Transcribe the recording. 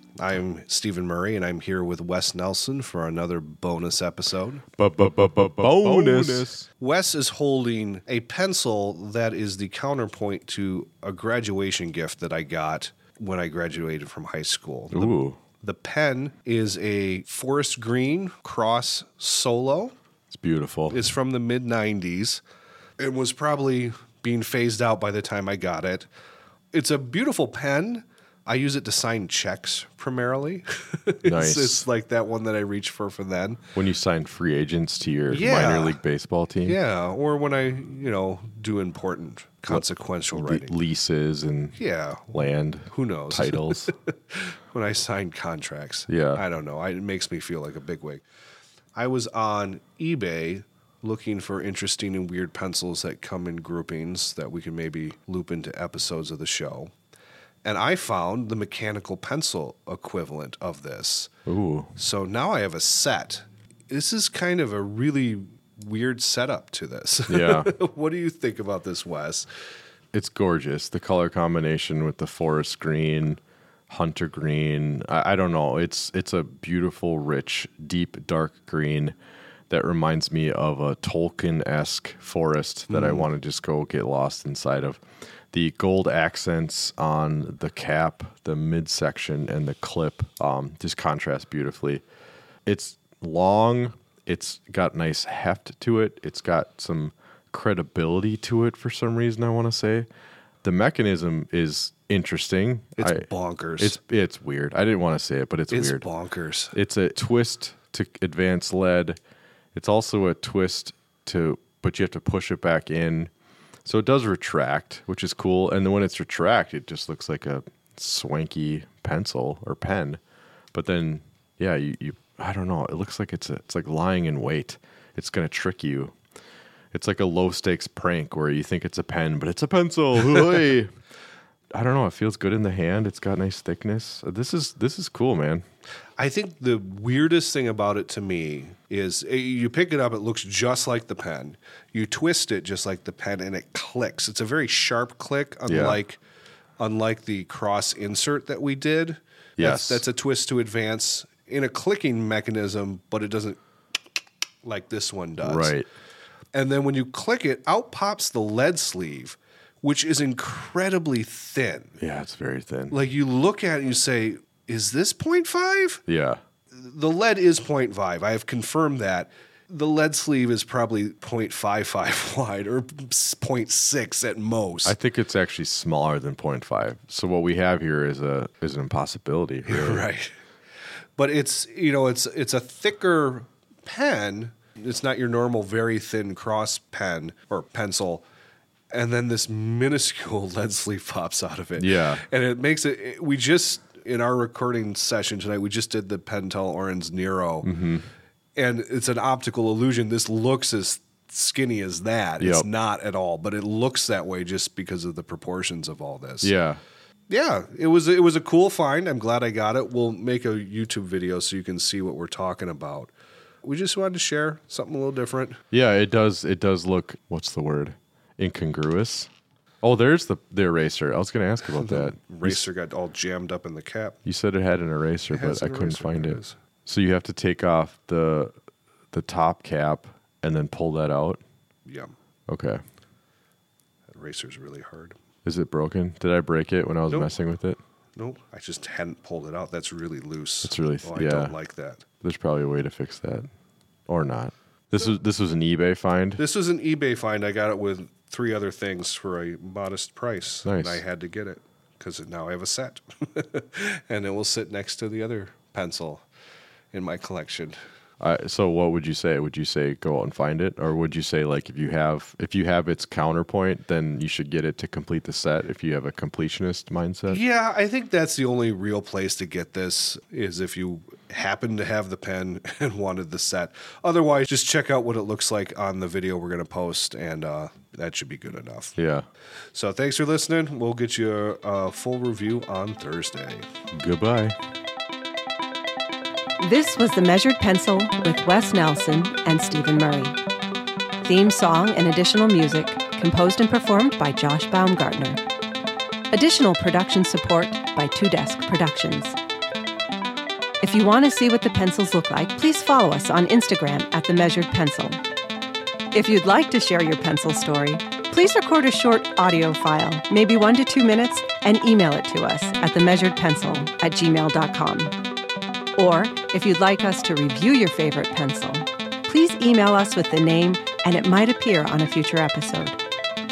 I'm Stephen Murray, and I'm here with Wes Nelson for another bonus episode. Bonus. Wes is holding a pencil that is the counterpoint to a graduation gift that I got when I graduated from high school. The, Ooh, the pen is a forest green cross solo. it's beautiful. It's from the mid 90s. It was probably being phased out by the time I got it. It's a beautiful pen. I use it to sign checks primarily. it's, Nice. it's like that one that I reach for for then. when you sign free agents to your Yeah. minor league baseball team, Yeah, or when I, you know, do important consequential le- writing. leases and yeah, land who knows? titles. when I sign contracts. Yeah. I don't know. I, it makes me feel like a bigwig. I was on eBay looking for interesting and weird pencils that come in groupings that we can maybe loop into episodes of the show. And I found the mechanical pencil equivalent of this. Ooh, So now I have a set. This is kind of a really weird setup to this. Yeah. what do you think about this, Wes? it's gorgeous. The color combination with the forest green, hunter green. I, I don't know. It's it's a beautiful, rich, deep, dark green that reminds me of a Tolkien esque forest that I want to just go get lost inside of. The gold accents on the cap, the midsection, and the clip um, just contrast beautifully. It's long. It's got nice heft to it. It's got some credibility to it for some reason. I want to say the mechanism is interesting. It's I- bonkers. It's it's weird. I didn't want to say it, but it's, it's weird. bonkers. It's a twist to advance lead. It's also a twist to, but you have to push it back in. So it does retract, which is cool. And then when it's retract, it just looks like a swanky pencil or pen. But then, yeah, you, you I don't know. It looks like it's a, it's like lying in wait. It's gonna trick you. It's like a low stakes prank where you think it's a pen, but it's a pencil. Hooray. I don't know. It feels good in the hand. It's got nice thickness. This is this is cool, man. I think the weirdest thing about it to me is eh, you pick it up, it looks just like the pen. You twist it just like the pen, and it clicks. It's a very sharp click, unlike unlike the cross insert that we did. Yes. that's, that's a twist to advance in a clicking mechanism, but it doesn't like this one does. Right. And then when you click it, out pops the lead sleeve, which is incredibly thin. Yeah, it's very thin. Like you look at it and you say, "Is this 0.5? yeah. the lead is 0.5. I have confirmed that. The lead sleeve is probably 0.55 wide or 0.6 at most. I think it's actually smaller than 0.5. So what we have here is a is an impossibility. really. right. But it's, you know, it's it's a thicker pen. It's not your normal very thin cross pen or pencil. And then this minuscule lead sleeve pops out of it. Yeah. And it makes it, it- we just in our recording session tonight, we just did the Pentel Orange Nero. Mm-hmm. and it's an optical illusion. This looks as skinny as that. It's Yep. not at all, but it looks that way just because of the proportions of all this. Yeah. Yeah, it was it was a cool find. I'm glad I got it. We'll make a YouTube video so you can see what we're talking about. We just wanted to share something a little different. Yeah, it does it does look what's the word? Incongruous. Oh, there's the the eraser. I was going to ask about that. Racer got all jammed up in the cap. You said it had an eraser, has but I an couldn't eraser, find there it. it is. So you have to take off the the top cap and then pull that out. Yeah, Okay. that racer's really hard. Is it broken? Did I break it when I was Nope. messing with it? Nope, I just hadn't pulled it out. That's really loose. It's really th- oh, I yeah. don't like that. There's probably a way to fix that, or not. This was this was an eBay find. This was an eBay find. I got it with three other things for a modest price. Nice. And I had to get it because now I have a set. and it will sit next to the other pencil in my collection. I, so what would you say? Would you say go out and find it, or would you say like if you have if you have its counterpoint, then you should get it to complete the set? If you have a completionist mindset, Yeah, I think that's the only real place to get this is if you happen to have the pen and wanted the set. Otherwise, just check out what it looks like on the video we're going to post, and uh, that should be good enough. yeah. So, thanks for listening. We'll get you a, a full review on Thursday. Goodbye. This was The Measured Pencil with Wes Nelson and Stephen Murray. Theme song and additional music composed and performed by Josh Baumgartner. Additional production support by Two Desk Productions. If you want to see what the pencils look like, please follow us on Instagram at The Measured Pencil. If you'd like to share your pencil story, please record a short audio file, maybe one to two minutes, and email it to us at themeasuredpencil at gmail.com. Or if you'd like us to review your favorite pencil, please email us with the name and it might appear on a future episode.